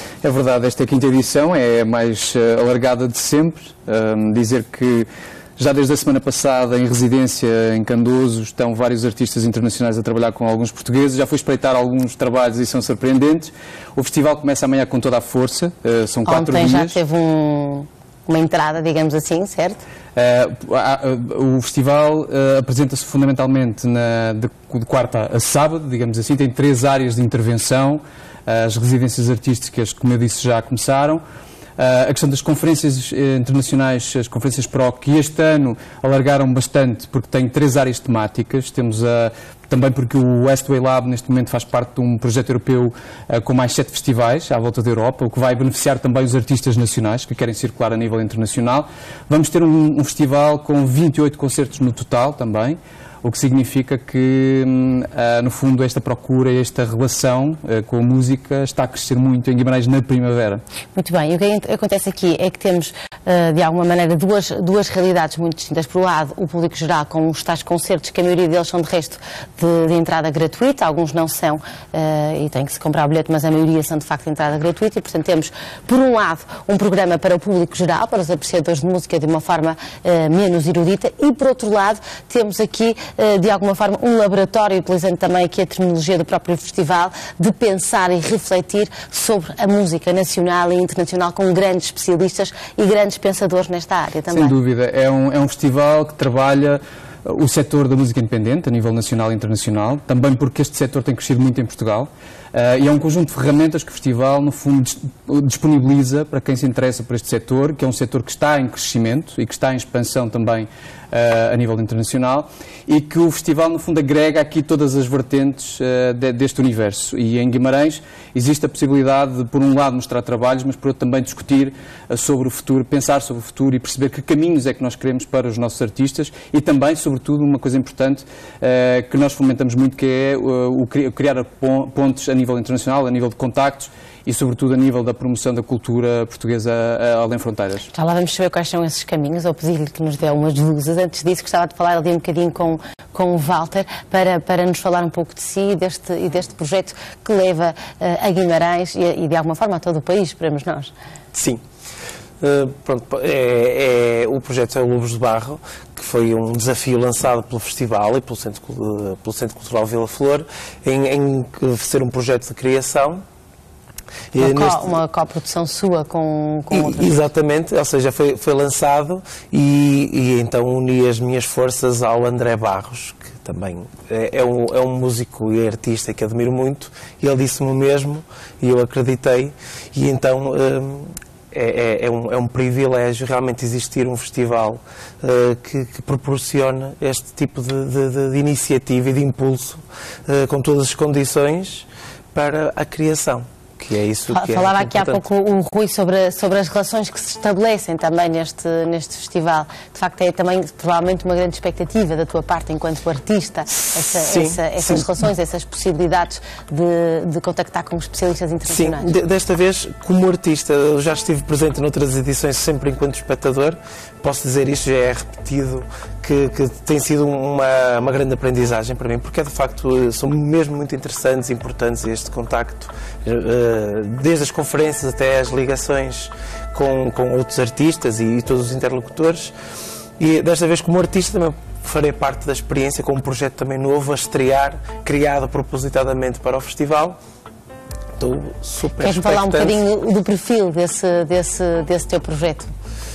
É verdade, esta quinta edição é a mais uh, alargada de sempre. Um, dizer que já desde a semana passada, em residência em Candoso, estão vários artistas internacionais a trabalhar com alguns portugueses. Já fui espreitar alguns trabalhos e são surpreendentes. O festival começa amanhã com toda a força, uh, são quatro Ontem dias. já teve um, uma entrada, digamos assim, certo? Uh, o festival uh, apresenta-se fundamentalmente na, de, de, quarta a sábado, digamos assim, tem três áreas de intervenção. As residências artísticas, como eu disse, já começaram. Uh, a questão das conferências internacionais, as conferências PRO, que este ano alargaram bastante, porque tem três áreas temáticas. Temos a também porque o Westway Lab neste momento faz parte de um projeto europeu uh, com mais sete festivais à volta da Europa, o que vai beneficiar também os artistas nacionais que querem circular a nível internacional. Vamos ter um, um festival com 28 concertos no total também o que significa que, uh, no fundo, esta procura, esta relação uh, com a música está a crescer muito em Guimarães na primavera. Muito bem, e o que acontece aqui é que temos, uh, de alguma maneira, duas, duas realidades muito distintas. Por um lado, o público geral, com os tais concertos, que a maioria deles são, de resto, de, de entrada gratuita, alguns não são, e tem que se comprar o bilhete, mas a maioria são, de facto, de entrada gratuita, e, portanto, temos, por um lado, um programa para o público geral, para os apreciadores de música de uma forma menos erudita, e, por outro lado, temos aqui de alguma forma, um laboratório, utilizando também aqui a terminologia do próprio festival, de pensar e refletir sobre a música nacional e internacional com grandes especialistas e grandes pensadores nesta área também. Sem dúvida. É um, é um festival que trabalha o setor da música independente, a nível nacional e internacional, também porque este setor tem crescido muito em Portugal. Uh, e é um conjunto de ferramentas que o Festival, no fundo, disponibiliza para quem se interessa por este setor, que é um setor que está em crescimento e que está em expansão também uh, a nível internacional, e que o Festival, no fundo, agrega aqui todas as vertentes uh, de, deste universo. E em Guimarães existe a possibilidade de, por um lado, mostrar trabalhos, mas por outro também discutir sobre o futuro, pensar sobre o futuro e perceber que caminhos é que nós queremos para os nossos artistas e também, sobretudo, uma coisa importante que nós fomentamos muito, que é o criar pontes a nível internacional, a nível de contactos e, sobretudo, a nível da promoção da cultura portuguesa além fronteiras. Já lá vamos saber quais são esses caminhos, ou pedir-lhe que nos dê umas luzes. Antes disso, gostava de falar ali um bocadinho com, com o Walter, para, para nos falar um pouco de si e deste, e deste projeto que leva uh, a Guimarães e, e, de alguma forma, a todo o país, esperamos nós. Sim. Uh, pronto, é, é, o projeto é o Lobos de Barro, que foi um desafio lançado pelo festival e pelo Centro, pelo Centro Cultural Vila Flor, em, em ser um projeto de criação. Uma, neste... uma coprodução sua com, com outras... Exatamente, ou seja, foi, foi lançado e, e, então uni as minhas forças ao André Barros, que também é, é, um, é um músico e artista que admiro muito, e ele disse-me o mesmo e eu acreditei, e então hum, é, é, é, um, é um privilégio realmente existir um festival uh, que, que, proporciona este tipo de, de, de, iniciativa e de impulso uh, com todas as condições para a criação que é isso que Falava é aqui há pouco o Rui sobre, sobre as relações que se estabelecem também neste, neste festival. De facto, é também provavelmente uma grande expectativa da tua parte enquanto artista, essa, sim, essa, essas sim. relações, essas possibilidades de, de contactar com especialistas internacionais. Sim, desta vez, como artista, eu já estive presente noutras edições sempre enquanto espectador, posso dizer isto, já é repetido que, que, tem sido uma, uma grande aprendizagem para mim, porque é de facto, são mesmo muito interessantes e importantes este contacto, eh, desde as conferências até as ligações com, com outros artistas e, e todos os interlocutores. E desta vez, como artista, também farei parte da experiência com um projeto também novo a estrear, criado propositadamente para o festival. Estou super Queres falar um bocadinho do perfil desse, desse, desse teu projeto?